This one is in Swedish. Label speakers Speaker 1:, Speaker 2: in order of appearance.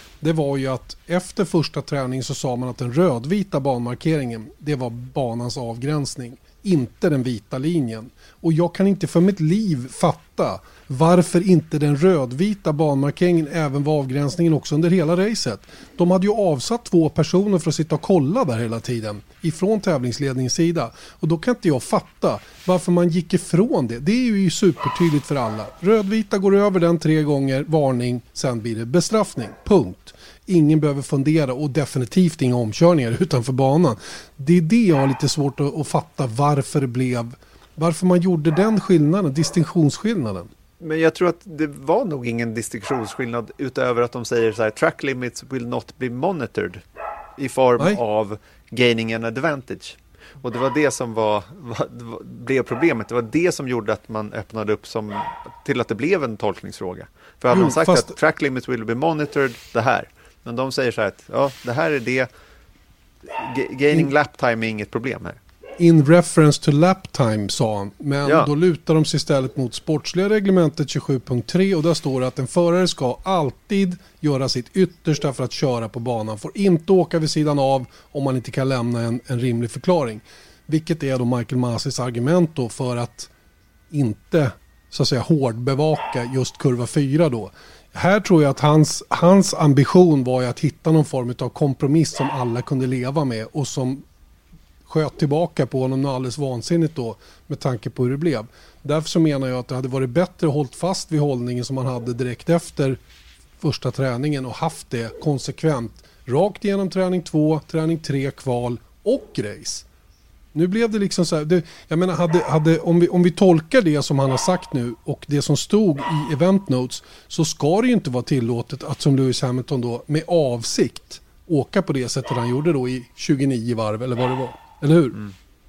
Speaker 1: det var ju att efter första träning så sa man att den rödvita banmarkeringen det var banans avgränsning, inte den vita linjen. Och jag kan inte för mitt liv fatta varför inte den rödvita banmarkeringen även var avgränsningen också under hela racet. De hade ju avsatt två personer för att sitta och kolla där hela tiden ifrån tävlingsledningens sida. Och då kan inte jag fatta varför man gick ifrån det. Det är ju supertydligt för alla. Rödvita går över den tre gånger, varning, sen blir det bestraffning. Punkt. Ingen behöver fundera och definitivt inga omkörningar utanför banan. Det är det jag har lite svårt att, att fatta varför det blev varför man gjorde den skillnaden, distinktionsskillnaden.
Speaker 2: Men jag tror att det var nog ingen distinktionsskillnad utöver att de säger så här track limits will not be monitored i form Nej. av gaining an advantage. Och det var det som var, var, blev problemet. Det var det som gjorde att man öppnade upp som, till att det blev en tolkningsfråga. För hade de sagt fast... att track limits will be monitored, det här. Men de säger så här att ja, det här är det. Gaining lap time är inget problem här
Speaker 1: in reference to lap time sa han. Men ja. då lutar de sig istället mot sportsliga reglementet 27.3 och där står det att en förare ska alltid göra sitt yttersta för att köra på banan. Får inte åka vid sidan av om man inte kan lämna en, en rimlig förklaring. Vilket är då Michael Masis argument då för att inte så att säga hårdbevaka just kurva 4 då. Här tror jag att hans, hans ambition var att hitta någon form av kompromiss som alla kunde leva med och som sköt tillbaka på honom något alldeles vansinnigt då med tanke på hur det blev. Därför så menar jag att det hade varit bättre att hålla fast vid hållningen som han hade direkt efter första träningen och haft det konsekvent. Rakt igenom träning två, träning tre, kval och race. Nu blev det liksom så här, det, jag menar hade, hade, om, vi, om vi tolkar det som han har sagt nu och det som stod i event notes så ska det ju inte vara tillåtet att som Lewis Hamilton då med avsikt åka på det sättet han gjorde då i 29 varv eller vad det var. Eller hur? Mm.